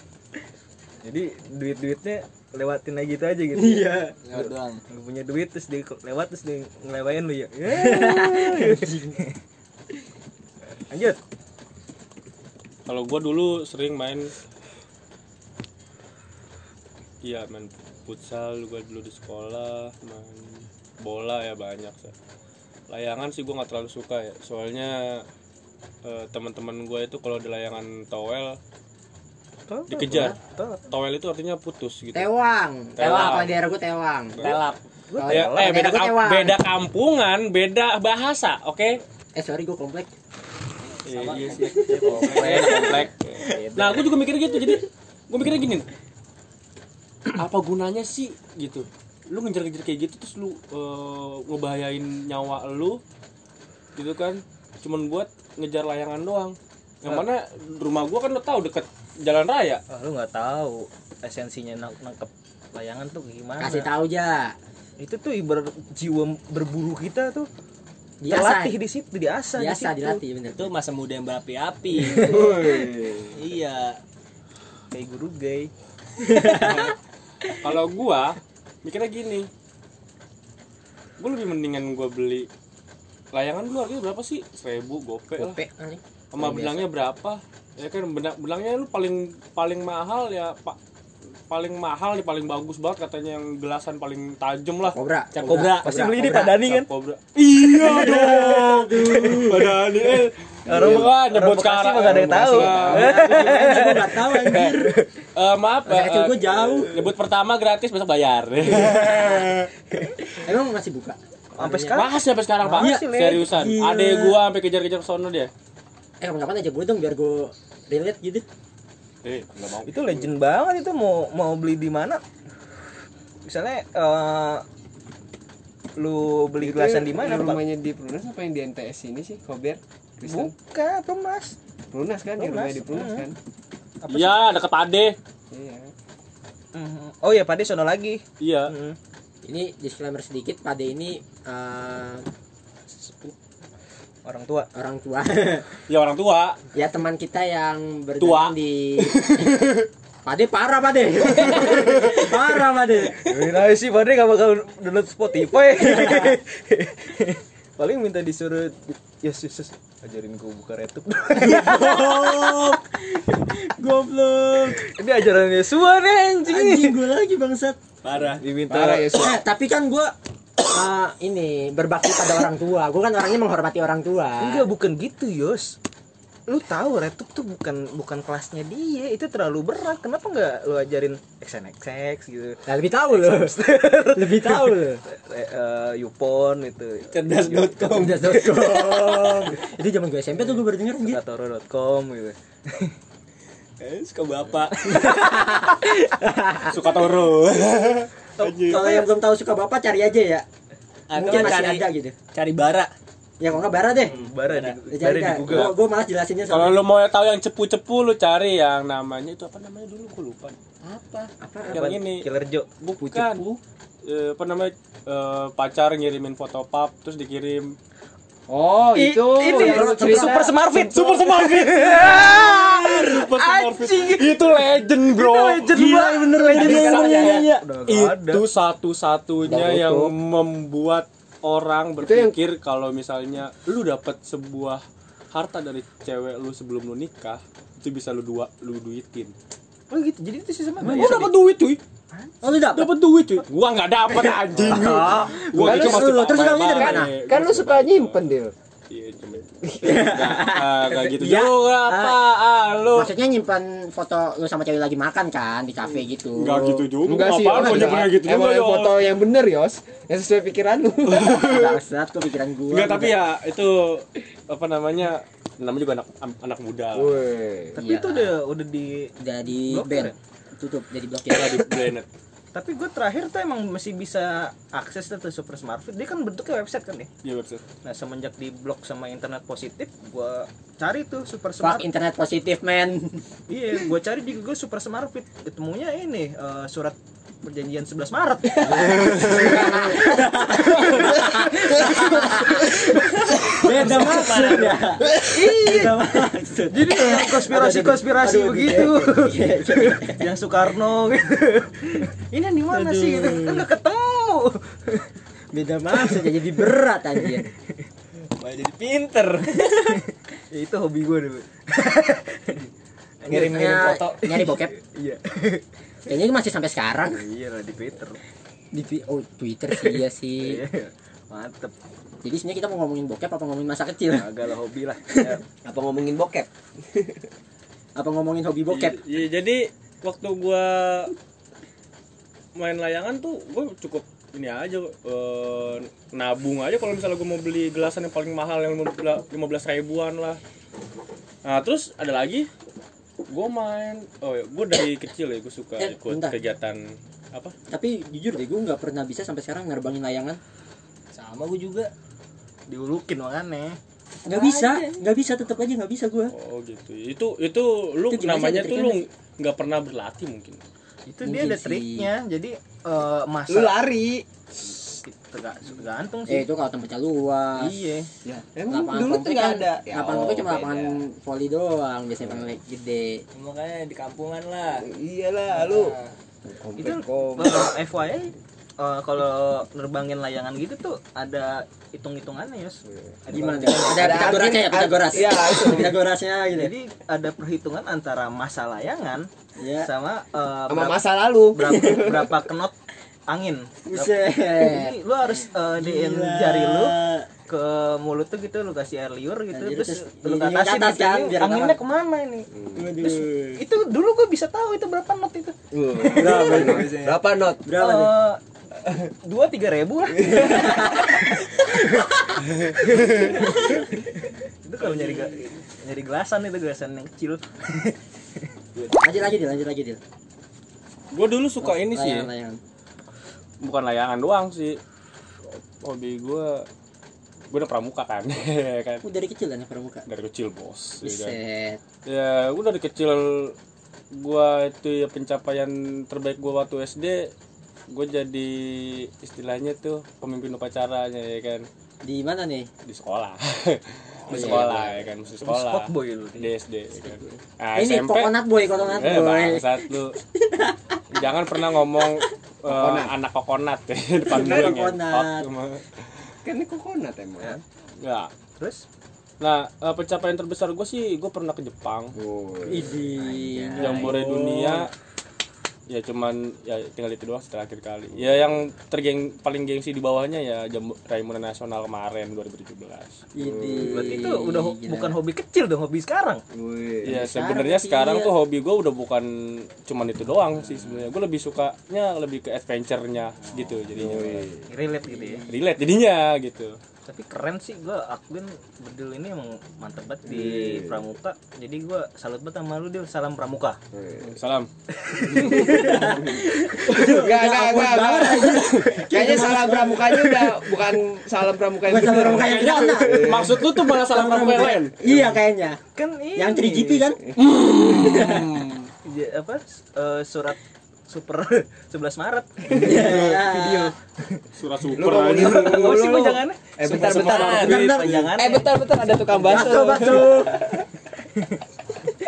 Jadi duit-duitnya lewatin aja gitu aja gitu. Iya lewat doang Nggak punya duit terus dia lewat terus dia ngelewain lu ya. Lanjut. Kalau gua dulu sering main iya main futsal gue dulu di sekolah main bola ya banyak sih layangan sih gue nggak terlalu suka ya soalnya eh, teman-teman gue itu kalau di layangan towel dikejar towel itu artinya putus gitu Tewang. Tewang kalau di daerah gue tewang. telap Oh, ya, eh beda kam- tewang. beda kampungan beda bahasa oke Eh sorry gue komplek. Iya, iya sih. Komplek, komplek. Nah, aku juga mikir gitu. Jadi, gue mikirnya gini. Apa gunanya sih gitu? Lu ngejar-ngejar kayak gitu terus lu eh, ngebahayain nyawa lu gitu kan? Cuman buat ngejar layangan doang. Yang mana rumah gua kan lo tahu deket jalan raya. Ah, lu nggak tahu esensinya nang- nangkep layangan tuh gimana Kasih tahu aja. itu tuh ibarat jiwa berburu kita tuh Biasa. terlatih di situ diasah di Biasa situ. dilatih bener. itu masa muda yang berapi-api iya kayak guru gay Kalau gua mikirnya gini. Gue lebih mendingan gua beli layangan dulu harganya berapa sih? Seribu gope lah. Gope anjing. sama benangnya berapa ya kan benang benangnya lu paling paling mahal ya pak paling mahal nih paling bagus banget katanya yang gelasan paling tajam lah Kobra. Cap kobra. pasti beli di Pak Dani kan Cobra. iya dong Pak Dani eh Orang- Wah, orang nyebut sekarang mah nggak ada yang tahu. Gue nggak tahu anjir. Eh, maaf Masa kecil eh, gue jauh. nyebut pertama gratis besok bayar Emang masih buka? sampai sekarang Masih sampai sekarang pak Iya. seriusan adek gua sampai kejar-kejar sono dia Eh kapan-kapan aja gue dong biar gue relate gitu. Eh mau. Itu legend banget itu mau mau beli di mana? Misalnya eh, lu beli gelasan di mana rumahnya di Perumnas apa yang di NTS ini sih Kober Kristen? Bukan pemas Perumnas kan di rumahnya di Perumnas Hmm. kan? Iya deket ade iya. Oh ya Pade sono lagi. Iya. Hmm. Ini disclaimer sedikit. Pade ini eh, orang tua orang tua. ya orang tua ya teman kita yang Tua. bergabung di Pade parah Pade. parah Pade. Nah sih Pade gak bakal download Spotify paling minta disuruh yes yes, yes. ajarin gue buka YouTube Goblok. Goblok. ini ajaran Yesua nih anjing Anjing gue lagi bangsat. parah diminta parah ya Eh, tapi kan gue eh, ini berbakti pada orang tua. Gue kan orangnya menghormati orang tua. enggak bukan gitu Yos lu tahu Retup tuh bukan bukan kelasnya dia itu terlalu berat kenapa nggak lu ajarin XNXX gitu Nah, lebih tahu loh. lebih tahu loh. Eh, eh, Yupon itu cerdas.com Cerdas.com. Itu zaman gue SMP tuh gue baru denger anjir. katoro.com gitu eh, suka bapak suka toro Kalau yang belum tahu suka bapak cari aja ya. atau Mungkin masih cari ada gitu. cari bara Ya kok nggak bara deh. bara di, Ya, bara cari di. Google Gue gue malas jelasinnya Kalau lu mau tahu yang cepu-cepu lu cari yang namanya itu apa namanya dulu gua lupa. apa? Apa? Yang ini Killer Joe bukan. Eh, apa namanya? Eh, pacar ngirimin foto pap terus dikirim oh itu itu lu cerita super smart fit Super Smart Fit. Super Smart Fit. Itu legend, Bro. legend banget bener legend Iya, iya, iya. Ada. Itu satu-satunya yang membuat orang Itu yang- berpikir kalau misalnya lu dapat sebuah harta dari cewek lu sebelum lu nikah itu bisa lu dua lu duitin. oh gitu jadi itu sih sama Gua dapat duit cuy. Oh lu dapet? Dapat duit cuy. Gua nggak dapat anjing. Gua Kan itu lu- masih lu- terus bilangnya dari mana? kan lu suka nyimpen Dil Iya, cuma. Enggak gitu Ya, juga apa ah, lu. Maksudnya nyimpan foto lu sama cewek lagi makan kan di kafe gitu. Enggak gitu juga. enggak sih gua nyebutnya gitu emang juga, Yos. foto yang bener Yos yang sesuai pikiran lu Bangsat kok pikiran gua. Enggak, tapi ya itu apa namanya? Namanya juga anak anak muda. tapi Iya. itu udah udah di udah di Blokir ban. ya? Tutup jadi blokir. Di Blender. tapi gue terakhir tuh emang masih bisa akses tuh super smart fit dia kan bentuknya website kan ya Iya website. nah semenjak di blok sama internet positif gue cari tuh super Fuck smart internet positif men. iya gue cari di Google super smart fit ketemunya ini eh, surat perjanjian 11 Maret Beda maksud ya. Beda maksud. jadi konspirasi-konspirasi Aduh, aduh, begitu. iya, iya. yang Soekarno gitu. Ini di mana sih gitu? Kan nggak ketemu. Beda maksud jadi berat anjir. malah jadi pinter. Ya, itu hobi gue dulu. Ngirim-ngirim Ya, foto. Nyari bokep. iya. Kayaknya masih sampai sekarang. Iya lah di Twitter. Di oh Twitter sih iya sih. Iya. mantep jadi sebenarnya kita mau ngomongin bokep apa ngomongin masa kecil agak lah hobi lah Ya. Apa ngomongin bokep? apa ngomongin hobi bokep Iya, jadi waktu gua main layangan tuh gua cukup ini aja eh, nabung aja kalau misalnya gua mau beli gelasan yang paling mahal yang lima belas ribuan lah nah terus ada lagi gua main oh ya, gua dari kecil ya gua suka Eh, ikut bentar. kegiatan apa tapi jujur deh gue nggak pernah bisa sampai sekarang nerbangin layangan Sama gue juga. Diulukin makanya. Nggak bisa nggak bisa tetap aja nggak bisa gue oh gitu. Itu itu lu Itu namanya sih tuh lu nggak pernah berlatih mungkin. Itu Mungkin dia ada sih. triknya. Jadi eh, masa Lu lari. Terga- tergantung eh sih. Itu kalau tempatnya luas. Iya. Ya, emang lapangan dulu tuh kan ada. Ya, lapangan oh, cuma beda. lapangan voli doang biasanya paling gede. Makanya di kampungan lah. Iyalah lu. itu Komplek, eh, FYI eh, kalau nerbangin layangan gitu tuh ada hitung-hitungannya ya gimana? tuh ada pitagorasnya ya pitagoras. Iya, pitagorasnya gitu. Jadi ada perhitungan antara masa layangan ya sama eh, Sama berapa, masa lalu. berapa berapa knot angin. Buset. jadi lu harus eh, diin jari lu ke mulut tuh gitu lu kasih air liur gitu Nah, terus terus lu katasin atas gitu, kan, ini biar anginnya ke mana ini? Waduh. itu dulu gue bisa tahu itu berapa knot itu. Berapa Berapa not? berapa nih? Eh, dua tiga ribu lah. Itu kalau nyari nyari gelasan itu gelasan yang kecil. Lanjut lagi deh lanjut lagi deh gue dulu suka ini sih. layangan layangan. Bukan layangan doang sih. Hobi gue gue udah pramuka kan. Kan. Oh, dari kecil kan ya pramuka. Dari kecil bos ya, kan? Ya gue dari kecil gue itu ya pencapaian terbaik gue waktu SD gue jadi istilahnya tuh pemimpin upacaranya ya kan? Di mana nih? Di sekolah. Di iya, sekolah ya kan? Mesti sekolah. spot boy lu di SD ya kan? Nah, ini SMP coconut boy coconut eh boy. bangsat lu. Jangan pernah ngomong eh, anak kokonat ya depan gue yang Kokonat. Kan ini kokonat emang. ya. Terus? Nah eh, pencapaian terbesar gue sih gue pernah ke Jepang. Oh, Idi. jambore dunia ya cuman ya tinggal itu doang terakhir kali ya yang tergeng paling gengsi di bawahnya ya Jambu Raimuna Nasional kemarin 2017 Idi. berarti itu udah ho- Gila. bukan hobi kecil dong hobi sekarang Wih. ya sebenarnya sekarang iya. tuh hobi gue udah bukan cuman itu doang sih sebenarnya gue lebih sukanya lebih ke adventure-nya gitu jadinya relate gitu ya relate jadinya gitu tapi keren sih gue akuin bedil ini emang mantep banget di pramuka. Jadi gue salut banget sama lu Dil. Salam pramuka. Salam. Enggak, enggak, enggak, enggak. Kayaknya salam pramukanya udah bukan salam pramuka yang salam pramuka yang bener. maksud lu tuh malah salam pramuka yang lain? Iya kayaknya. Kan ini yang 3GP kan? Ya, apa eh, surat super 11 Maret. Video. Surat Lu super ngomongin aja dulu, apa? sih lu. panjangannya Eh bentar, bentar. Bentar, Eh bentar, bentar ada tukang bakso. bakso.